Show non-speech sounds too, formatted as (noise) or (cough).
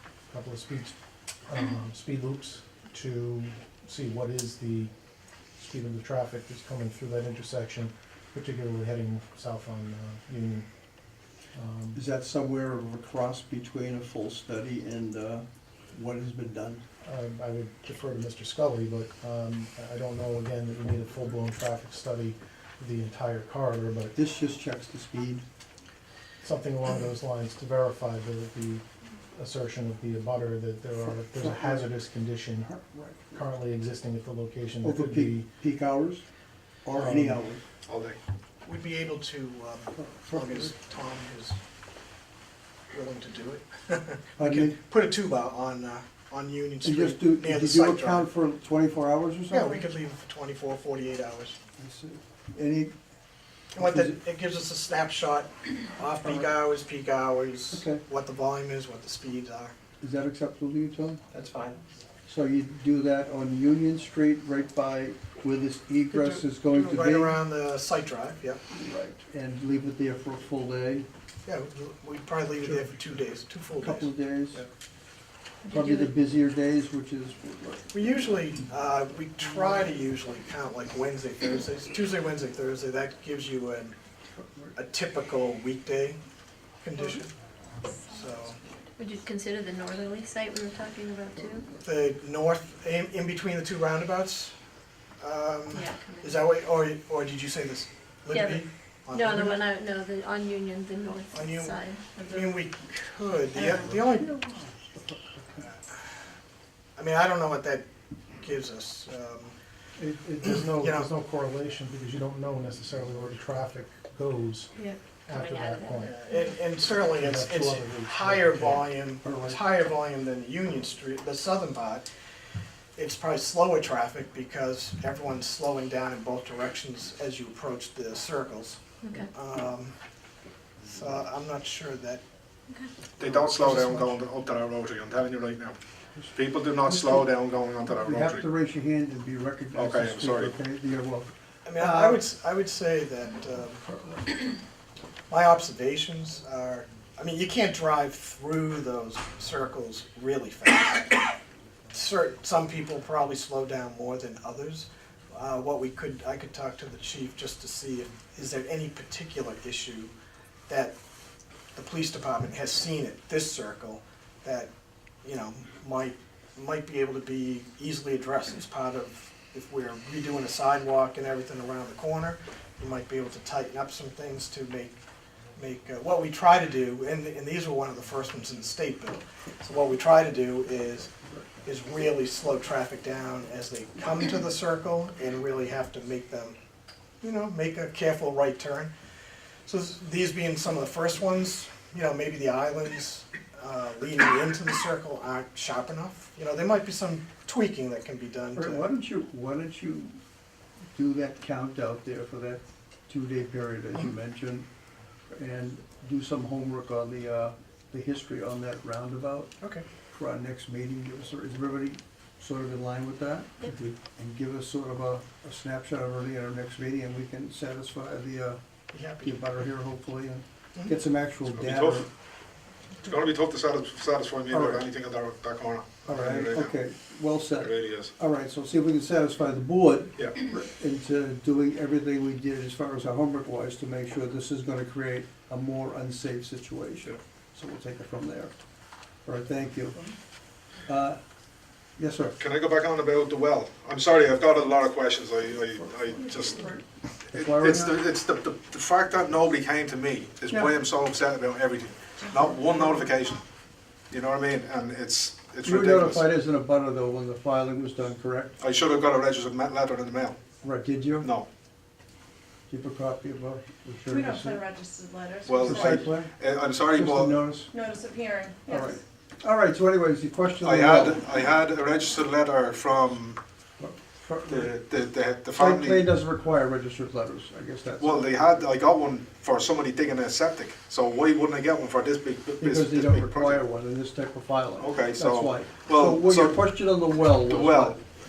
a couple of speeds, um, speed loops to see what is the speed of the traffic that's coming through that intersection, particularly heading south on uh, Union. Um, Is that somewhere of a cross between a full study and uh, what has been done? Um, I would defer to Mr. Scully, but um, I- I don't know, again, that we need a full-blown traffic study of the entire corridor, but This just checks the speed. something along those lines to verify the, the assertion of the abutter that there are, there's a hazardous condition currently existing at the location that Over could peak, be, peak hours or any Um, hours? All day. We'd be able to, um, as long as Tom is willing to do it. We Pardon me? can put a tube out on, uh, on Union And just Street do, near the did you site account drive. for twenty-four hours or something? Yeah, we could leave for 24, 48 hours. I see. Any, And what that, it gives us a snapshot, off-peak hours, peak hours, Okay. what the volume is, what the speeds are. is that acceptable to you, Tom? That's fine. So you do that on Union Street, right by where this egress is going to be? Right around the site drive, yeah. Right, and leave it there for a full day, Yeah, we- we'd probably leave it there for two days, two full a couple days. of days? Yeah. Probably the busier days, which is, We usually, uh, we try to usually count like Wednesday, Thursdays, Tuesday, Wednesday, Thursday, that gives you an, a typical weekday condition. So, Would you consider the northerly site we were talking about too? the north, in, in between the two roundabouts, um, Yeah. is that what, or, or did you say this? Yeah, Liberty? On No, the Liberty? one I, no, the, on Union, the north On Union. side of I mean, the. we could, the, the only, I mean, I don't know what that gives us, um, it, it, there's no, Yeah. there's no correlation because you don't know necessarily where the traffic goes Yeah, after Coming out that of that. point. And, and certainly it's, it's higher volume, it's higher volume than the Union Street, the southern part. It's probably slower traffic because everyone's slowing down in both directions as you approach the circles. okay, Um, So I'm not sure that, They don't slow down going to- up to that rotary, I'm telling you right now. People do not slow down going onto that you have to rotary. raise your hand and be recognized. Okay, as I'm speaker, sorry. Okay, you're welcome. I mean, I would, s- I would say that, um, (coughs) my observations are, I mean, you can't drive through those circles really fast. Certain, some people probably slow down more than others. Uh, what we could, I could talk to the chief just to see if, is there any particular issue that the police department has seen at this circle that, you know, might, might be able to be easily addressed as part of, if we're redoing a sidewalk and everything around the corner, we might be able to tighten up some things to make, make, uh, what we try to do, and, and these were one of the first ones in the state bill. So what we try to do is, is really slow traffic down as they come to the circle and really have to make them, you know, make a careful right turn. So s- these being some of the first ones, you know, maybe the islands uh, leading into the circle aren't sharp enough. You know, there might be some tweaking that can be done All right, why to, don't you, why don't you do that count out there for that two-day period as (clears throat) you mentioned? And do some homework on the, uh, the history on that roundabout okay. for our next meeting. Give us, is everybody sort of in line with that? Yep. And give us sort of a a snapshot of early at our next meeting and we can satisfy the, uh, Be happy the to butter here hopefully and Mhm. get some actual It's gonna be data. tough. It's gonna be tough to satis- satisfy me All about right. anything in that, that corner. All right, Right now. okay, well It said. really is, All right, so see if we can satisfy the board yeah. into doing everything we did as far as our homework was to make sure this is gonna create a more unsafe situation. So we'll take it from there. All right, thank you. Uh, Yes, sir. Can I go back on about the well? I'm sorry, I've got a lot of questions, I, I, I just, That's why we're it's not- the, it's the, the the fact that nobody came to me is why Yeah. I'm so upset about everything. Not one notification, you know what I mean? And it's, it's You were ridiculous. notified as an abutter though when the filing was done, correct? I should have got a registered ma- letter in the mail, Right, did you? no. Keep a copy of uh, our. We don't put registered letters. Well, we The send site plan? Uh, I'm sorry, Just a but notice? Notice of hearing, All right. yes. All right, so anyways, the question. I had, I had a registered letter from the, the, the, the Site plan family. doesn't require registered letters, I guess that's. Well, they had, I got one for somebody digging a septic, so why wouldn't I get one for this big, this, Because they this don't big require project? one in this type of filing. Okay, That's so- why. well, So, well, your so- question on the well was The what?